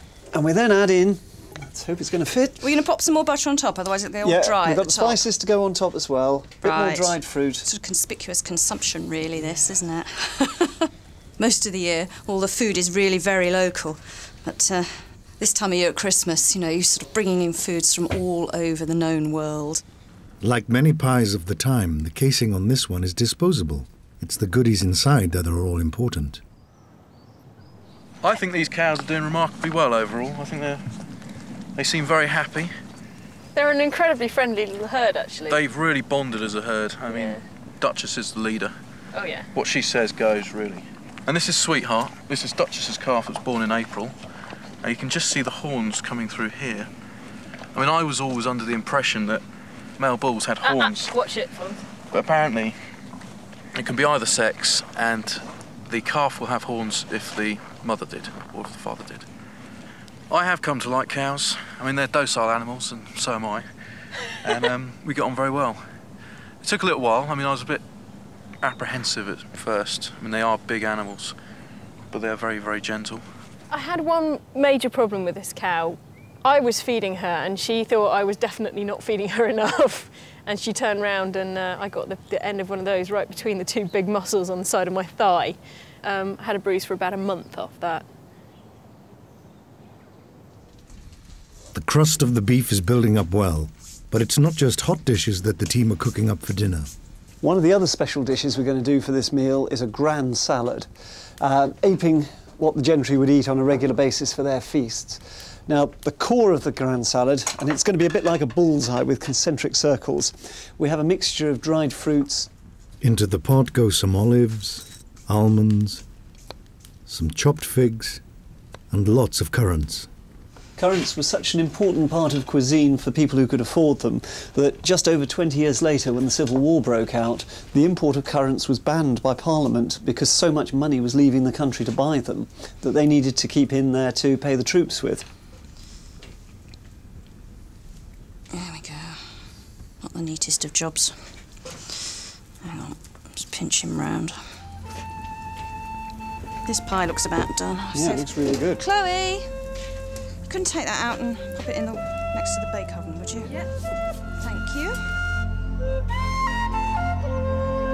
And we then add in, let's hope it's going to fit. We're going to pop some more butter on top, otherwise it'll all yeah, dry we've got the spices to go on top as well. a Bit Right. more dried fruit. Sort of conspicuous consumption, really, this, isn't it? Most of the year, all the food is really very local. But uh, this time of year at Christmas, you know, you're sort of bringing in foods from all over the known world. Like many pies of the time, the casing on this one is disposable. It's the goodies inside that are all important. I think these cows are doing remarkably well overall. I think they're, they seem very happy. They're an incredibly friendly little herd, actually. They've really bonded as a herd. I mean, Yeah. Duchess is the leader. Oh, yeah. What she says goes, really. And this is Sweetheart. This is Duchess's calf that was born in April. And you can just see the horns coming through here. I mean, I was always under the impression that male bulls had horns. Watch it, But apparently, it can be either sex, and the calf will have horns if the mother did, or if the father did. I have come to like cows. I mean, they're docile animals, and so am I. And um, we got on very well. It took a little while. I mean, I was a bit apprehensive at first. I mean, they are big animals, but they are very, very gentle. I had one major problem with this cow. I was feeding her, and she thought I was definitely not feeding her enough. And she turned round, and uh, I got the, the end of one of those right between the two big muscles on the side of my thigh. Um, had a bruise for about a month after that. The crust of the beef is building up well, but it's not just hot dishes that the team are cooking up for dinner. One of the other special dishes we're going to do for this meal is a grand salad, uh, aping what the gentry would eat on a regular basis for their feasts. Now, the core of the grand salad, and it's going to be a bit like a bullseye with concentric circles, we have a mixture of dried fruits. Into the pot go some olives, almonds, some chopped figs, and lots of currants. Currants were such an important part of cuisine for people who could afford them that just over 20 years later, when the Civil War broke out, the import of currants was banned by Parliament because so much money was leaving the country to buy them that they needed to keep in there to pay the troops with. There we go. Not the neatest of jobs. Hang on, just pinch him round. This pie looks about done. Yeah, it looks really good. Chloe, couldn't take that out and pop it in the next to the bake oven, would you? Yeah. Thank you.